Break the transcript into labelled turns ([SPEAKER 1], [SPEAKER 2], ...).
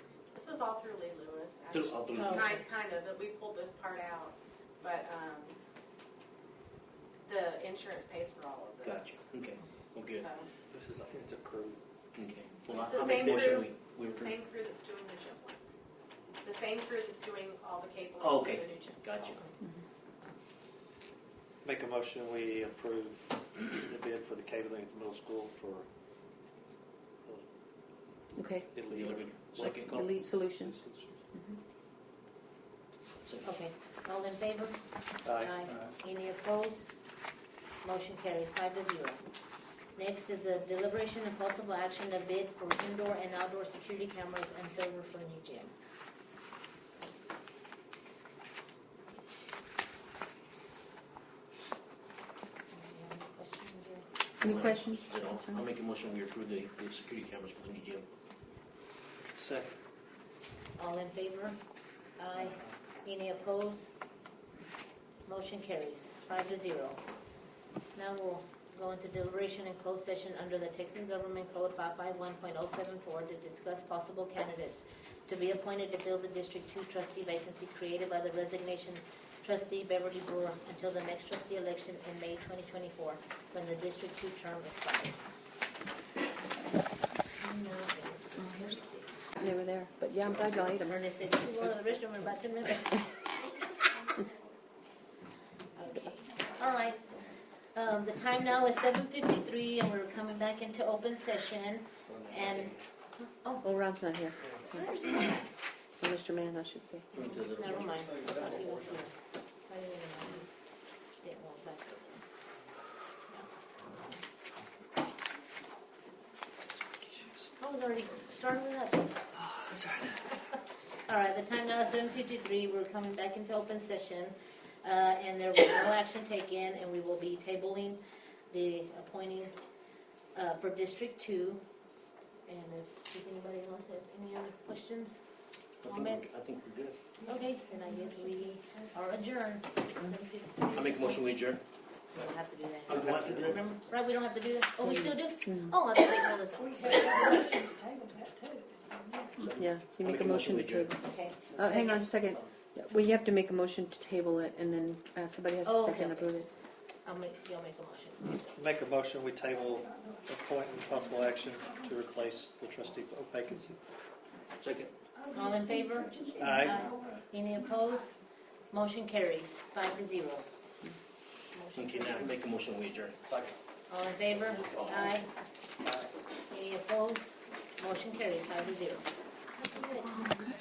[SPEAKER 1] This is all through Lee Lewis,
[SPEAKER 2] through,
[SPEAKER 1] actually.
[SPEAKER 2] all through?
[SPEAKER 3] Oh.
[SPEAKER 1] Kind, kind of, that we pulled this part out, but, um, the insurance pays for all of
[SPEAKER 2] Gotcha,
[SPEAKER 1] this.
[SPEAKER 2] okay, well, good,
[SPEAKER 1] So,
[SPEAKER 4] This is, I think it's approved.
[SPEAKER 2] okay. Well,
[SPEAKER 1] It's the
[SPEAKER 2] I- I make
[SPEAKER 1] same
[SPEAKER 2] motion
[SPEAKER 1] group.
[SPEAKER 2] we, we
[SPEAKER 1] it's the
[SPEAKER 2] approve.
[SPEAKER 1] same crew that's doing the gym one. The same crew that's doing all the cable.
[SPEAKER 2] Oh,
[SPEAKER 1] for
[SPEAKER 2] okay.
[SPEAKER 1] the new gym.
[SPEAKER 2] Gotcha.
[SPEAKER 4] Make a motion, we approve the bid for the cabling at the middle school for
[SPEAKER 3] Okay,
[SPEAKER 4] uh, Italy.
[SPEAKER 2] You're good. Second call,
[SPEAKER 3] Elite Solutions,
[SPEAKER 2] second.
[SPEAKER 5] Okay, all in favor?
[SPEAKER 4] Aye.
[SPEAKER 5] Any opposed? Motion carries five to zero. Next is the deliberation and possible action to bid for indoor and outdoor security cameras and server for new gym. Any other questions or-
[SPEAKER 3] any questions?
[SPEAKER 2] You know, I'll make a motion we approve the, the security cameras for the new gym.
[SPEAKER 4] Second.
[SPEAKER 5] All in favor? Aye. Any opposed? Motion carries, five to zero. Now we'll go into deliberation and closed session under the Texas Government Code five five one point oh seven four to discuss possible candidates to be appointed to fill the District Two trustee vacancy created by the resignation trustee Beverly Brewer until the next trustee election in May twenty twenty-four, when the District Two term expires. And now it's six forty-six.
[SPEAKER 3] They were there, but yeah, I'm glad y'all ate them.
[SPEAKER 5] Ernest said, "This is one of the restroom in about ten minutes." Okay, all right. Um, the time now is seven fifty-three, and we're coming back into open session, and, oh,
[SPEAKER 3] Well, Ron's not here,
[SPEAKER 5] where's he?
[SPEAKER 3] Or Mr. Mann, I should say.
[SPEAKER 2] Went to the-
[SPEAKER 5] Never mind. I thought he was here. I didn't even know he didn't want back for this. I was already starting with that. All right, the time now is seven fifty-three. We're coming back into open session. Uh, and there will no action taken, and we will be tabling the appointing, uh, for District Two. And if, if anybody wants to, any other questions?
[SPEAKER 2] I think
[SPEAKER 5] Comments?
[SPEAKER 2] we're- I think we're good.
[SPEAKER 5] Okay, then I guess we are adjourned.
[SPEAKER 2] I make a motion we adjourn.
[SPEAKER 5] We don't have to do
[SPEAKER 2] Oh,
[SPEAKER 5] that.
[SPEAKER 2] do Mm. I have to do that, remember?
[SPEAKER 5] Right, we don't have to do that? Oh, we still do? Oh, I thought they told us.
[SPEAKER 3] Yeah, you
[SPEAKER 2] I'll
[SPEAKER 3] make a motion to
[SPEAKER 2] we adjourn.
[SPEAKER 3] table.
[SPEAKER 5] Okay.
[SPEAKER 3] Uh, hang on just a second. Yeah, Well, you have to make a motion to table it, and then uh, somebody has to
[SPEAKER 5] Oh, okay,
[SPEAKER 3] second
[SPEAKER 5] okay.
[SPEAKER 3] approve it.
[SPEAKER 5] I'll make, y'all make a motion.
[SPEAKER 4] Make a motion, we table appointment, possible action to replace the trustee vacancy.
[SPEAKER 2] Second.
[SPEAKER 5] All in favor?
[SPEAKER 4] Aye.
[SPEAKER 5] Any opposed? Motion carries, five to zero.
[SPEAKER 2] Okay, now make a motion we adjourn.
[SPEAKER 5] All in favor? Aye. Any opposed? Motion carries, five